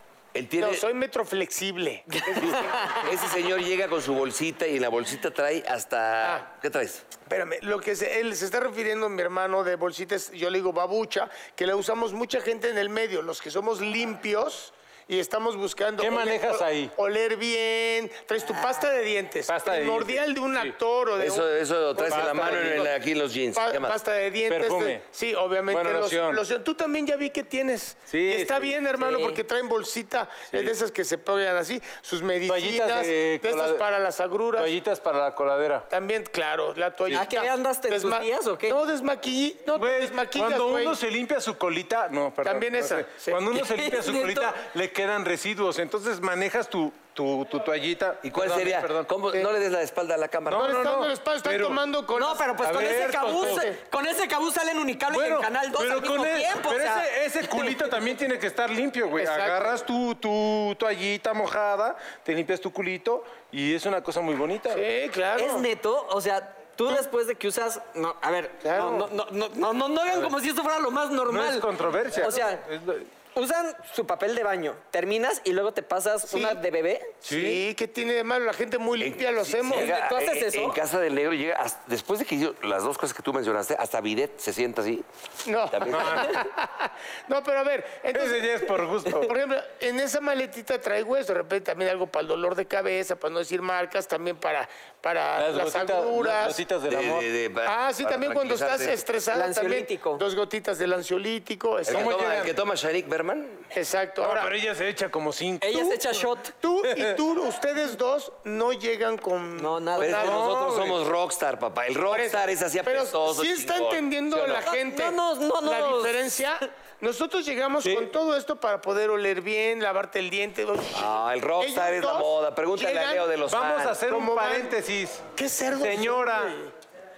Él tiene... No, soy metroflexible. Ese señor llega con su bolsita y en la bolsita trae hasta... ¿Qué traes? Espérame, lo que se, él se está refiriendo mi hermano de bolsitas, yo le digo babucha, que la usamos mucha gente en el medio, los que somos limpios y estamos buscando... ¿Qué manejas o- ahí? Oler bien, traes tu pasta de dientes. Pasta de primordial dientes, de un sí. actor o de Eso, un- eso traes en la Basta, mano en el- aquí en los jeans. Pa- ¿Qué más? pasta de dientes. Perfume. este, sí, obviamente. Bueno, los- loción. loción. Tú también ya vi que tienes. Sí, Y está sí. bien, hermano, Sí. porque traen bolsita eh, de esas que se pegan así, sus medicinas, Toallitas de, de estas colade- para las agruras. Toallitas para la coladera. También, claro, la toallita. ¿Ah, que ya andaste en tus días o qué? No, desmaquillí. No, te Güey, desmaquillas, cuando güey. uno se limpia su colita, no, perdón. También no esa, sé. sí. Cuando uno se limpia su Neto. colita, le quedan residuos. Entonces manejas tu, tu, tu toallita. ¿Y cuál Perdón, sería? Perdón. Eh, ¿Cómo? Eh, No le des la espalda a la cámara. No, No, le no, están no, dando el espacio, están pero- tomando con... No, pero pues A con ver, ese cabuz, Toto. con ese cabuz salen unicable y en Canal 2 al mismo e- tiempo. pero o sea. ese, ese culito también tiene que estar limpio, güey. Exacto. Agarras tu, tu toallita mojada, te limpias tu culito y es una cosa muy bonita. Sí, claro. Es neto, o sea, tú después de que usas. No, a ver, Claro. no, no, no, no, no, no hagan como si esto fuera lo más normal. No es controversia. O sea, Es lo- usan su papel de baño, terminas y luego te pasas una de bebé. Sí, ¿qué tiene de malo? La gente muy limpia lo hacemos. Llega- ¿Tú haces en- eso? En casa del negro llega, hasta- después de que hizo las dos cosas que tú mencionaste, hasta Bidet se sienta así. No. También. no, pero a ver, entonces... Ese ya es por gusto. Por ejemplo, en esa maletita traigo eso, de repente también algo para el dolor de cabeza, para no decir marcas, también para, para las, gotitas- las agruras. gotitas del De- amor. de- de- para- Ah, sí, para también cuando estás tranquilizarte. estresada El también. ansiolítico. Dos gotitas del ansiolítico. El que, Exacto. ¿Cómo toma, llegan? el que toma Sharik Berman. Exacto. No, Ahora, pero ella se echa como cinco. Ella se echa shot. tú y tú, ustedes dos no llegan con. No, nada. Pero es que Pues No, nosotros güey. somos rockstar, papá. El rockstar es así Pero apestoso. sí está chingón. entendiendo ¿Sí o no? la gente no, no, no, la no. diferencia. Nosotros llegamos Sí. con todo esto para poder oler bien, lavarte el diente. Ah, el rockstar Ellos es la dos moda. Pregúntale a llegan- Leo de los Vamos a hacer un ¿Cómo van? paréntesis. Qué cerdo. Señora,